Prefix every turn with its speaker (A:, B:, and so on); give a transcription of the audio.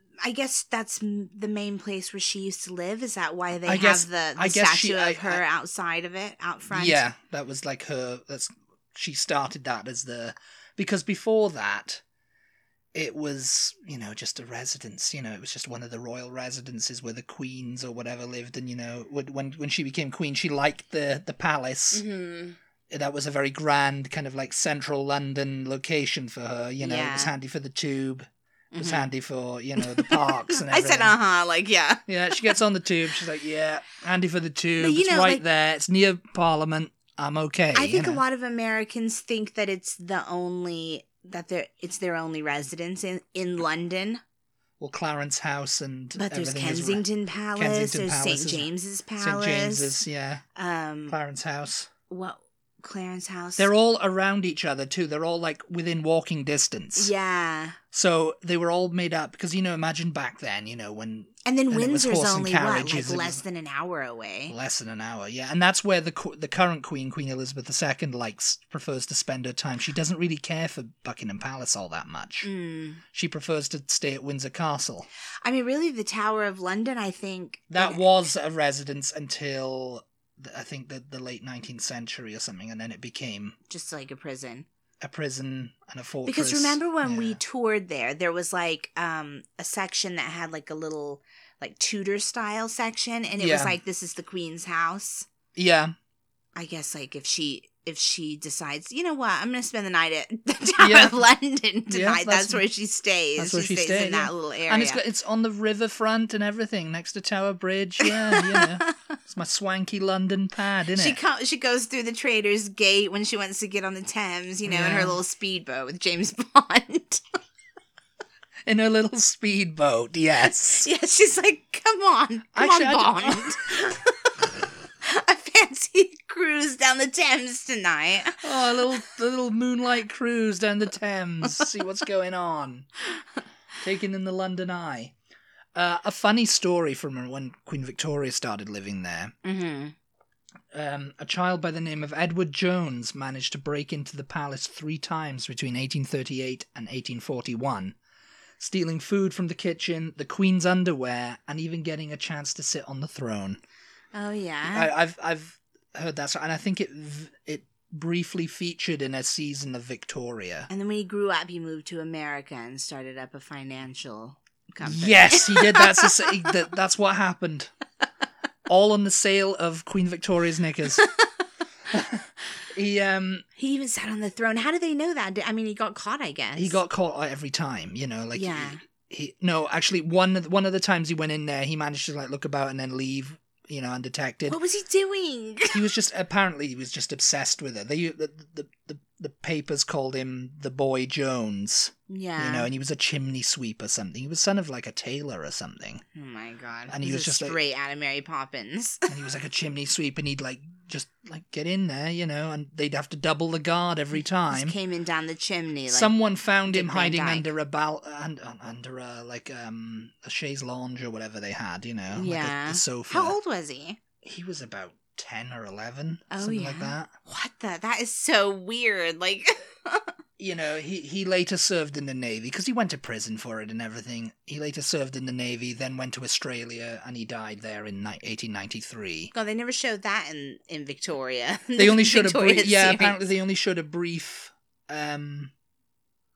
A: I guess that's m- the main place where she used to live. Is that why they
B: I
A: have
B: guess-
A: the, the
B: I guess
A: statue
B: she- I-
A: of her outside of it, out front?
B: Yeah, that was like her. That's she started that as the because before that, it was you know just a residence. You know, it was just one of the royal residences where the queens or whatever lived. And you know, when- when when she became queen, she liked the the palace.
A: Mm-hmm.
B: That was a very grand kind of like central London location for her. You know, it was
A: Yeah.
B: handy for the tube. It was handy for you know the parks and
A: Mm-hmm. I
B: everything.
A: said, uh huh, like, yeah.
B: Yeah, she gets on the tube. She's like, yeah, handy for the tube.
A: you
B: it's
A: know,
B: right
A: like-
B: there. It's near Parliament. I'm okay.
A: I
B: you
A: think a
B: know.
A: lot of Americans think that it's the only, that they're, it's their only residence in, in London.
B: well, Clarence House and
A: But there's
B: everything is re-
A: Kensington Palace,
B: Kensington
A: there's
B: Palace
A: St
B: is-
A: James's
B: St
A: Palace.
B: James's, yeah,
A: Um,
B: Clarence House.
A: what Clarence House?
B: They're all around each other too. They're all like within walking distance.
A: yeah,
B: So they were all made up because you know, imagine back then, you know, when
A: and then
B: And it was
A: Windsor's
B: horse and
A: only what,
B: carriages, it was-
A: like less than an hour away.
B: less than an hour, yeah, and that's where the qu- the current queen, Queen Elizabeth II, likes prefers to spend her time. She doesn't really care for Buckingham Palace all that much.
A: Mm.
B: She prefers to stay at Windsor Castle.
A: I mean, really, the Tower of London. I think
B: That
A: and-
B: was a residence until th- I think the, the late 19th century or something, and then it became
A: just like a prison.
B: a prison and a fortress.
A: Because remember when we
B: Yeah.
A: toured there, there was like um a section that had like a little like Tudor style section, and it was
B: Yeah.
A: like this is the Queen's house.
B: yeah,
A: I guess like if she if she decides, you know what, I'm gonna spend the night at the Tower
B: Yeah.
A: of London tonight.
B: Yeah,
A: that's,
B: that's-
A: where she stays.
B: that's where
A: she,
B: she
A: stays in
B: stayed,
A: that
B: yeah.
A: little area.
B: and it's got, it's on the riverfront and everything next to Tower Bridge. Yeah, you know, it's my swanky London pad, isn't
A: she
B: it?
A: co- she goes through the Trader's Gate when she wants to get on the Thames, you know, in her
B: Yeah.
A: little speedboat with James Bond.
B: In a little speedboat. Yes.
A: yeah, she's like, come on, come
B: Actually,
A: on,
B: I d-
A: Bond. I fancy a cruise down the Thames tonight.
B: Oh, a little a little moonlight cruise down the Thames, see what's going on. Taking in the London Eye. Uh, a funny story from when Queen Victoria started living there.
A: Mm-hmm.
B: Um, a child by the name of Edward Jones managed to break into the palace three times between 1838 and 1841, stealing food from the kitchen, the Queen's underwear, and even getting a chance to sit on the throne.
A: Oh yeah.
B: I, I've I've heard that, so- and I think it v- it briefly featured in a season of Victoria.
A: and then when he grew up, he moved to America and started up a financial company.
B: Yes, he did. That's a, sa- he- that, that's what happened. All on the sale of Queen Victoria's knickers. he um
A: He even sat on the throne. How do they know that? Did- I mean, he got caught, I guess.
B: he got caught every time, you know, like
A: Yeah.
B: he, he no, actually one of the- one of the times he went in there, he managed to like look about and then leave, you know, undetected.
A: What was he doing?
B: he was just apparently he was just obsessed with it. They the the the, the papers called him the boy Jones.
A: Yeah.
B: you know, and he was a chimney sweep or something. He was son of like a tailor or something,
A: oh my god.
B: And he
A: This
B: was
A: is
B: just like-
A: straight out of Mary Poppins.
B: and he was like a chimney sweep, and he'd like just like get in there, you know, and they'd have to double the guard every time.
A: Just came in down the chimney. Like,
B: Someone found him
A: Dick Van
B: hiding
A: Dyke.
B: under a bal- and, uh, under a like um a chaise longue or whatever they had, you know,
A: Yeah.
B: like a, a sofa.
A: How old was he?
B: He was about ten or eleven,
A: Oh,
B: something
A: yeah.
B: like that.
A: What the? That is so weird. Like,
B: you know, he, he later served in the Navy because he went to prison for it and everything. He later served in the Navy, then went to Australia, and he died there in ni- 1893.
A: God, they never showed that in in Victoria.
B: They only showed a brief.
A: Victoria's
B: Yeah,
A: series.
B: apparently they only showed a brief. Um,